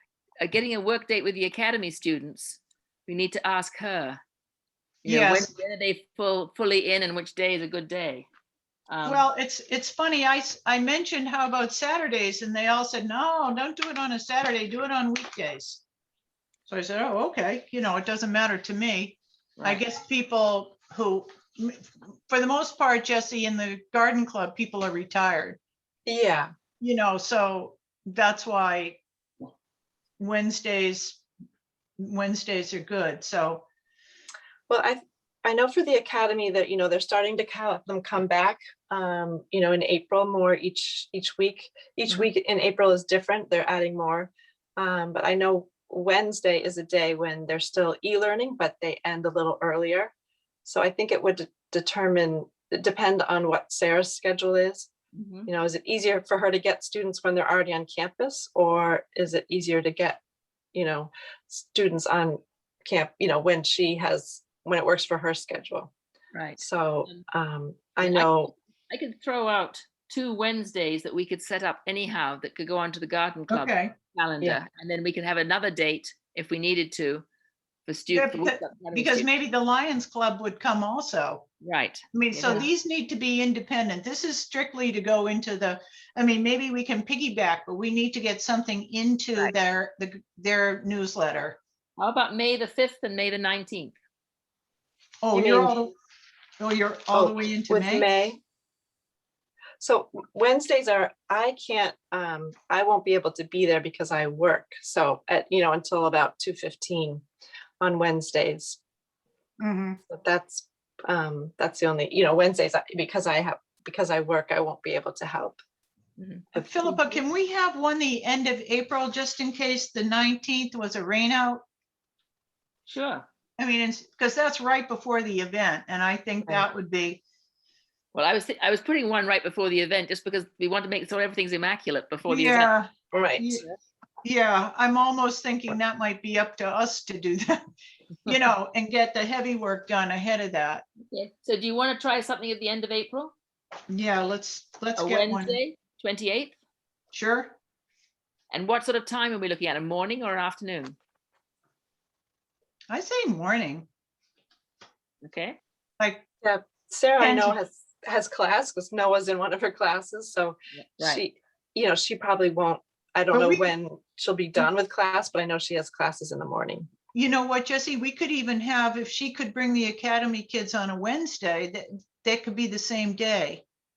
uh, getting a work date with the academy students, we need to ask her. you know, when- Yes. When are they full, fully in and which day is a good day? Um, Well, it's, it's funny, I, s- I mentioned how about Saturdays and they all said, no, don't do it on a Saturday, do it on weekdays. So I said, oh, okay, you know, it doesn't matter to me. I right. guess people who, for the most part, Jesse, in the garden club, people are retired, Yeah, you know, so that's why Wednesdays, Wednesdays are good, so, well, I, I know for the academy that, you know, they're starting to have them come back, um, you know, in April more each, each week. Each Mhm. week in April is different, they're adding more. Um, but I know Wednesday is a day when they're still e-learning, but they end a little earlier. So I think it would de- determine, depend on what Sarah's schedule is. Mhm. You know, is it easier for her to get students when they're already on campus, or is it easier to get, you know, students on camp, you know, when she has, when it works for her schedule? Right. So um, I I- know, I could throw out two Wednesdays that we could set up anyhow that could go onto the garden club okay. calendar. And then we can have another date if we needed to for Yeah, students. Because maybe the Lions Club would come also. Right, I mean, so Yeah. these need to be independent. This is strictly to go into the, I mean, maybe we can piggyback, but we need to get something into Right. their, the- their newsletter. how about May the fifth and May the nineteenth? Oh, You you're mean- all, oh, you're all the Oh, way into with May? May. So Wednesdays are, I can't, um, I won't be able to be there because I work. So at, you know, until about two fifteen on Wednesdays. Mhm. But that's, um, that's the only, you know, Wednesdays, I- because I have, because I work, I won't be able to help. Mhm. If- Philippa, can we have one the end of April, just in case the nineteenth was a rainout? Sure. I mean, it's, because that's right before the event, and I think Right. that would be, Well, I was, thi- I was putting one right before the event just because we want to make so everything's immaculate before the event. yeah, Right, Yeah. yeah, I'm almost thinking that might be up to us to do that. You know, and get the heavy work done ahead of that. Okay. So do you want to try something at the end of April? Yeah, let's, let's A get one. Wednesday, twenty-eighth? Sure. And what sort of time are we looking at? A morning or an afternoon? I say morning, Okay, like, Sarah, I And- know has, has class, because Noah's in one of her classes, so right, she, you know, she probably won't, But I don't know we- Mm-hmm. when she'll be done with class, but I know she has classes in the morning. you know what, Jesse, we could even have, if she could bring the academy kids on a Wednesday, that, that could be the same day.